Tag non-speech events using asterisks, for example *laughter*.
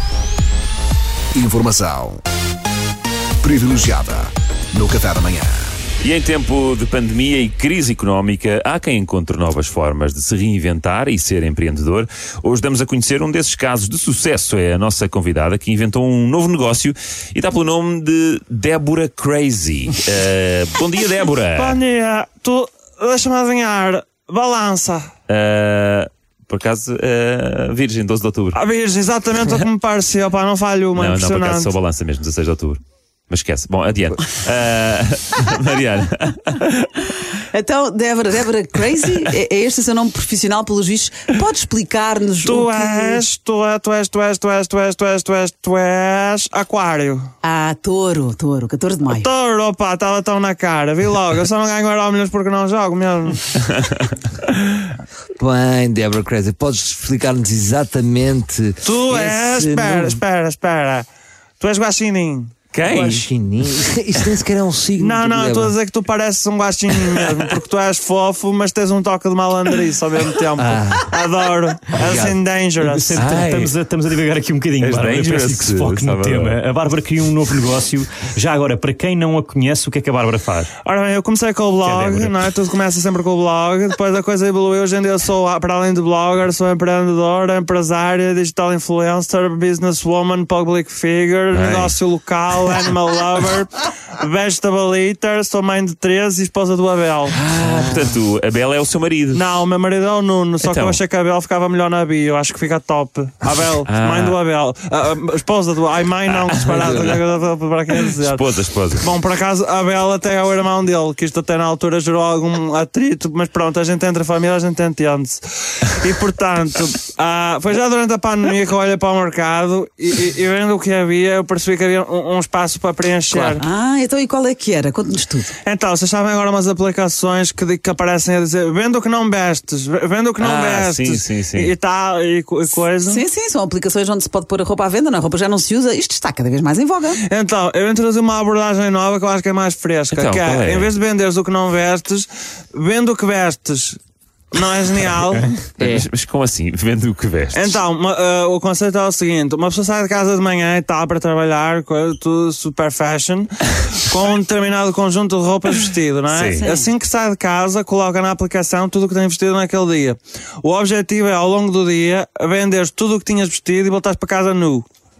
Informação privilegiada no Café da Manhã. E em tempo de pandemia e crise económica, há quem encontre novas formas de se reinventar e ser empreendedor. Hoje damos a conhecer um desses casos de sucesso. É a nossa convidada que inventou um novo negócio e dá pelo nome de Débora Crazy. *laughs* Eh, bom dia, Débora. Bom dia, tu deixa-me adivinhar. Balança. Eh, por acaso, eh, Virgem, 12 de outubro. A virgem, exatamente *laughs* o que me pareceu, pá, não falho uma, não, não, por acaso impressionante. sou balança mesmo, 16 de outubro. Mas esquece. Bom, adiante. Eh, *laughs* Mariana. Então, Débora, Débora Crazy, é é este o seu nome profissional, pelos vistos. Pode explicar-nos o tu que... é és, tu és, tu és, tu és, tu és, tu és, tu és, tu és, tu és, aquário. Ah, touro, touro, 14 de maio. Touro, pá, estava tão na cara, vi logo, eu só não ganho euro milhões porque não jogo mesmo. Bem, Deborah Crazy, podes explicar-nos exatamente. Tu és, esse espera, nome? espera, espera. Tu és guaxinim. Quem? Guaxinim. Isto nem *laughs* sequer é um signo. Não, não, estou a Débora. dizer que tu pareces um guaxinim mesmo, porque tu és fofo, mas tens um toque de *laughs* malandriz ao mesmo tempo. Ah. Adoro. És assim dangerous. Portanto, Ai. Estamos a, estamos a divagar aqui um bocadinho, És Bárbara. Eu dangerous, peço que se foque no estava- tema. A Bárbara criou um novo negócio. Já agora, para quem não a conhece, o que é que a Bárbara faz? Ora bem, eu comecei com o Que é blog, Débora. não é? Tudo começa sempre com o blog, depois a coisa evoluiu. Hoje em dia eu sou, ah, para além de blogger, sou empreendedor, empresária, digital influencer, businesswoman, public figure, negócio local, animal lover, vegetable eater, sou mãe de 13 e esposa do Abel. Ah, portanto, a Bela é o seu marido. Não, o meu marido é o Nuno, só que Então. eu achei que Abel ficava melhor na bio, acho que fica top. Abel, mãe do Abel, Ah, ah, esposa do. Ai, mãe não, que disparado, *laughs* para quem é dizer. Ah. Esposa, esposa. Bom, por acaso, a Bela até é o irmão dele, que isto até na altura gerou algum atrito, mas pronto, a gente entre a família, a gente entende-se. E portanto, ah, foi já durante a pandemia que eu olhei para o mercado e, e- e vendo o que havia, eu percebi que havia um, um espaço para preencher. Ah, então e qual é que era? Conte-nos tudo. Então, vocês sabem agora umas aplicações que, di- que aparecem a dizer vendo o que não vestes, v- vendo o que não Ah, vestes sim, sim, sim. E, tal, e, co- e coisa. Sim, sim, são aplicações onde se pode pôr a roupa à venda, não, é? a roupa já não se usa. Isto está cada vez mais em voga. Então, eu introduzi uma abordagem nova que eu acho que é mais fresca. Então, que qual é? é, em vez de venderes o que não vestes, vende o que vestes. Não *laughs* é genial? Mas, mas como assim? Vendo o que vestes? Então, uma- eh, o conceito é o seguinte: uma pessoa sai de casa de manhã e tal para trabalhar, co- tudo super fashion, com um determinado conjunto de roupas vestido, não é? Sim. Sim. Assim que sai de casa, coloca na aplicação tudo o que tem vestido naquele dia. O objetivo é, ao longo do dia, venderes tudo o que tinhas vestido e voltares para casa nu.